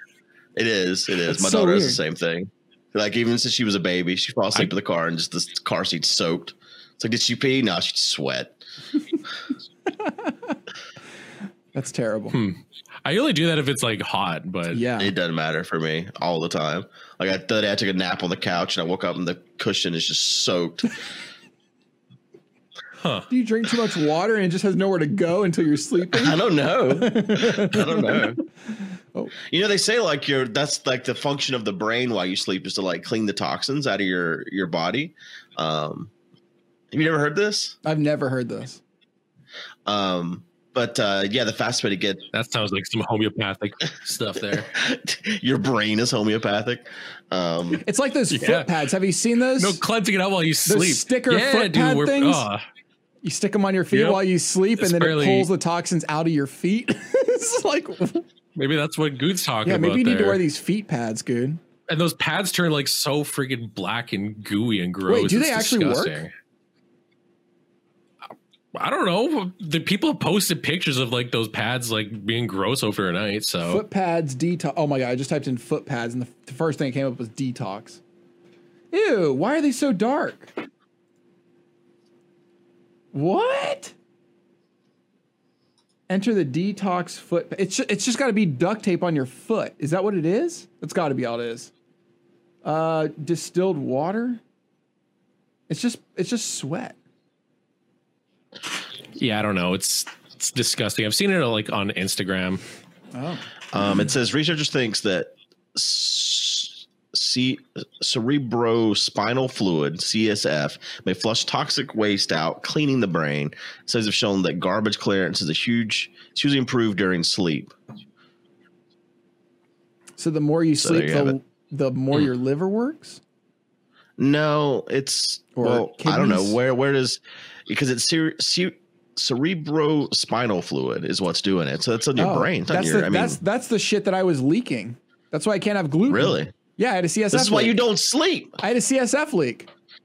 It is. It is. That's My so daughter does weird. the same thing. Like even since she was a baby, she falls asleep in the car and just the car seat soaked. It's like, did she pee? No, she just sweat. That's terrible. I only do that if it's like hot, but Yeah. It doesn't matter for me all the time. Like I, the other day, I took a nap on the couch and I woke up and the cushion is just soaked. Do you drink too much water and it just has nowhere to go until you're sleeping? I don't know. I don't know. Oh. You know, they say like your that's like the function of the brain while you sleep is to like clean the toxins out of your your body. Um, have you never heard this? I've never heard this. Um, but uh, yeah, the fast way to get that sounds like some homeopathic stuff there. your brain is homeopathic. Um, It's like those Yeah. foot pads. Have you seen those? No cleansing it out while you sleep. sticker foot pad we're- things? ah. You stick them on your feet Yep. while you sleep, It's and then barely- it pulls the toxins out of your feet. it's like, maybe that's what Good's talking yeah, about. maybe you need to there. wear these feet pads, good. And those pads turn like so freaking black and gooey and gross. do It's they actually work? disgusting. I don't know. The people posted pictures of like those pads like being gross overnight. Oh. So Foot pads detox. Oh my god, I just typed in foot pads, and the, the first thing that came up was detox. Ew, why are they so dark? What? Enter the detox foot. It's ju- it's just got to be duct tape on your foot. Is that what it is? That's got to be all it is. Uh, distilled water. It's just it's just sweat. yeah, I don't know. It's it's disgusting. I've seen it like on Instagram. Oh, um, it says researchers thinks that s- C- cerebrospinal fluid (CSF) may flush toxic waste out, cleaning the brain. Studies have shown that garbage clearance is a huge. It's usually improved during sleep. So the more you So sleep, there you have the, the more your liver works. No, it's Or well, I don't know kidneys? where where does because it's cere- cere- cerebrospinal fluid is what's doing it. So it's on your Oh, brain. It's on that's your. the I mean, that's that's the shit that I was leaking. That's why I can't have gluten. really, Yeah, I had a CSF. this is why leak. you don't sleep. I had a CSF leak.